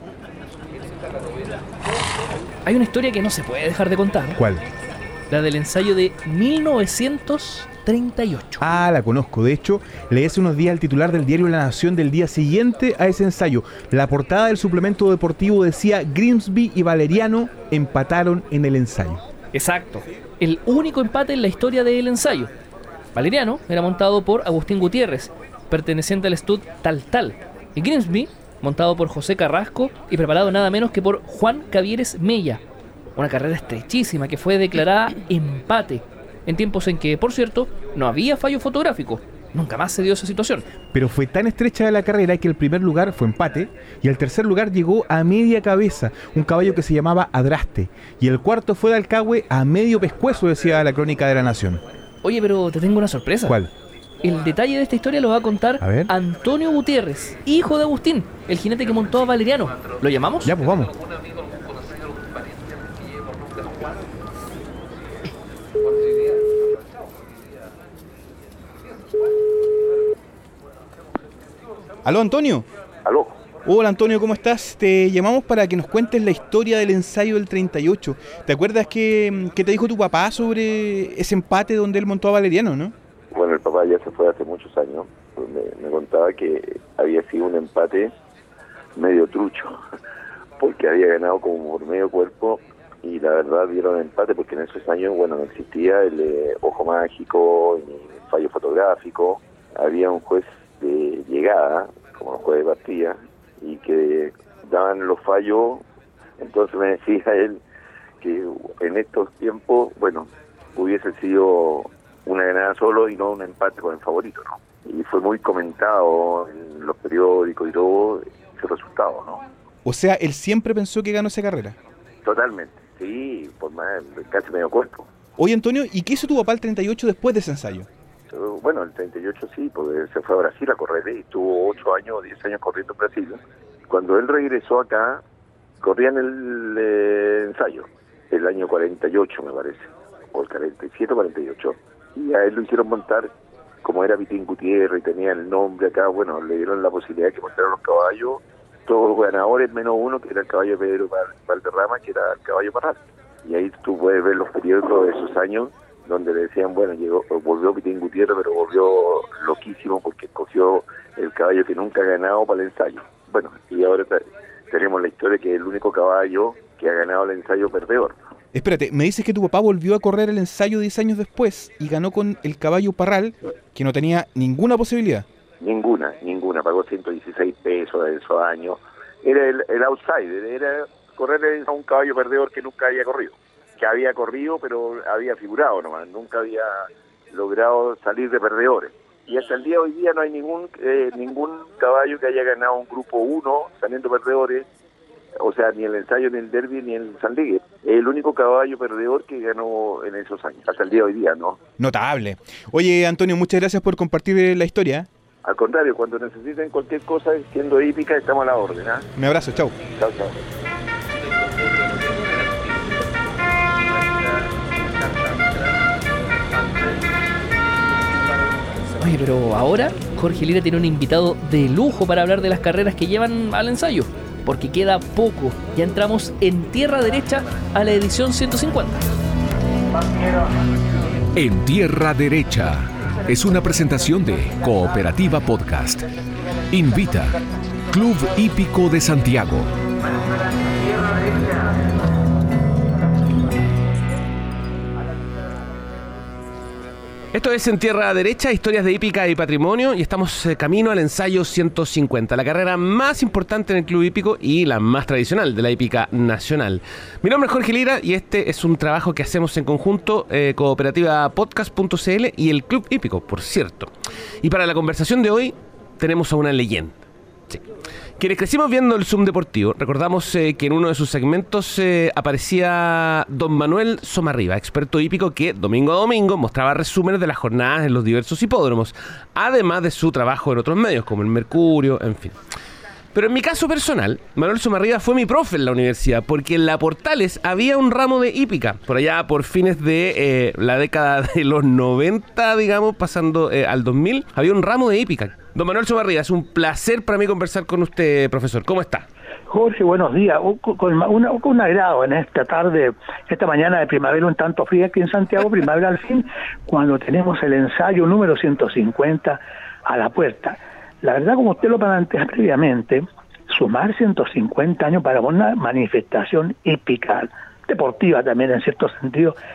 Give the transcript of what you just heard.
Hay una historia que no se puede dejar de contar. ¿Cuál? La del ensayo de 1938. Ah, la conozco. De hecho, leí hace unos días el titular del diario La Nación del día siguiente a ese ensayo. La portada del suplemento deportivo decía Grimsby y Valeriano empataron en el ensayo. Exacto. El único empate en la historia del ensayo. Valeriano era montado por Agustín Gutiérrez, perteneciente al Stud Tal Tal. Y Grimsby, montado por José Carrasco y preparado nada menos que por Juan Cavieres Mella. Una carrera estrechísima que fue declarada empate, en tiempos en que, por cierto, no había fallo fotográfico. Nunca más se dio esa situación. Pero fue tan estrecha la carrera que el primer lugar fue empate y el tercer lugar llegó a media cabeza, un caballo que se llamaba Adraste. Y el cuarto fue de Alcagüe a medio pescuezo, decía la crónica de la Nación. Oye, pero te tengo una sorpresa. ¿Cuál? El detalle de esta historia lo va a contar A ver. Antonio Gutiérrez, hijo de Agustín, el jinete que montó a Valeriano. ¿Lo llamamos? Ya, pues vamos. Aló, Antonio. Aló. Hola, Antonio, ¿cómo estás? Te llamamos para que nos cuentes la historia del ensayo del 38. ¿Te acuerdas que, que te dijo tu papá sobre ese empate donde él montó a Valeriano, no? Bueno, el papá ya se fue hace muchos años. Me, me contaba que había sido un empate medio trucho, porque había ganado como por medio cuerpo y la verdad dieron empate porque en esos años, bueno, no existía el eh, ojo mágico ni fallo fotográfico. Había un juez de llegada, como los jueces de partida, y que daban los fallos. Entonces me decía él que en estos tiempos, bueno, hubiese sido una ganada solo y no un empate con el favorito, ¿no? Y fue muy comentado en los periódicos y todo ese resultado, ¿no? O sea, él siempre pensó que ganó esa carrera. Totalmente, sí, por más, casi medio cuerpo. Oye, Antonio, ¿y qué hizo tu papá el 38 después de ese ensayo? Bueno, el 38 sí, porque se fue a Brasil a correr y estuvo 8 años o 10 años corriendo en Brasil. Cuando él regresó acá, corría en el eh, ensayo, el año 48 me parece, o el 47 o 48. Y a él lo hicieron montar, como era Vitín Gutiérrez y tenía el nombre acá, bueno, le dieron la posibilidad de que montaran los caballos, todos los ganadores menos uno, que era el caballo de Pedro Val- Valderrama, que era el caballo Parral. Y ahí tú puedes ver los periódicos de esos años donde le decían, bueno, llegó, volvió Pitín Gutiérrez, pero volvió loquísimo porque cogió el caballo que nunca ha ganado para el ensayo. Bueno, y ahora te- tenemos la historia que es el único caballo que ha ganado el ensayo perdedor. Espérate, me dices que tu papá volvió a correr el ensayo 10 años después y ganó con el caballo Parral, que no tenía ninguna posibilidad. Ninguna, ninguna, pagó 116 pesos de esos años. Era el, el outsider, era correr a un caballo perdedor que nunca había corrido. Que había corrido, pero había figurado nomás, nunca había logrado salir de perdedores. Y hasta el día de hoy día no hay ningún eh, ningún caballo que haya ganado un grupo 1 saliendo perdedores, o sea, ni el ensayo, ni el derby, ni el San. Es el único caballo perdedor que ganó en esos años, hasta el día de hoy día, ¿no? Notable. Oye, Antonio, muchas gracias por compartir eh, la historia. Al contrario, cuando necesiten cualquier cosa, siendo hípica, estamos a la orden, ¿ah? Un abrazo, chau. Chao, chao. Oye, pero ahora Jorge Lira tiene un invitado de lujo para hablar de las carreras que llevan al ensayo. Porque queda poco. Ya entramos en tierra derecha a la edición 150. En Tierra Derecha es una presentación de Cooperativa Podcast. Invita Club Hípico de Santiago. Esto es en Tierra Derecha, historias de hípica y patrimonio, y estamos eh, camino al ensayo 150, la carrera más importante en el club hípico y la más tradicional de la hípica nacional. Mi nombre es Jorge Lira y este es un trabajo que hacemos en conjunto eh, Cooperativa Podcast.cl y el Club Hípico, por cierto. Y para la conversación de hoy tenemos a una leyenda. Sí. Quienes crecimos viendo el Zoom Deportivo, recordamos eh, que en uno de sus segmentos eh, aparecía don Manuel Somarriba, experto hípico que domingo a domingo mostraba resúmenes de las jornadas en los diversos hipódromos, además de su trabajo en otros medios como el Mercurio, en fin. Pero en mi caso personal, Manuel Sumarriba fue mi profe en la universidad, porque en la Portales había un ramo de hípica, por allá por fines de eh, la década de los 90, digamos, pasando eh, al 2000, había un ramo de hípica. Don Manuel Sumarriba, es un placer para mí conversar con usted, profesor. ¿Cómo está? Jorge, buenos días. Con, una, con un agrado en esta tarde, esta mañana de primavera un tanto fría aquí en Santiago, primavera al fin, cuando tenemos el ensayo número 150 a la puerta. La verdad, como usted lo plantea previamente, sumar 150 años para una manifestación épica, deportiva también en cierto sentido,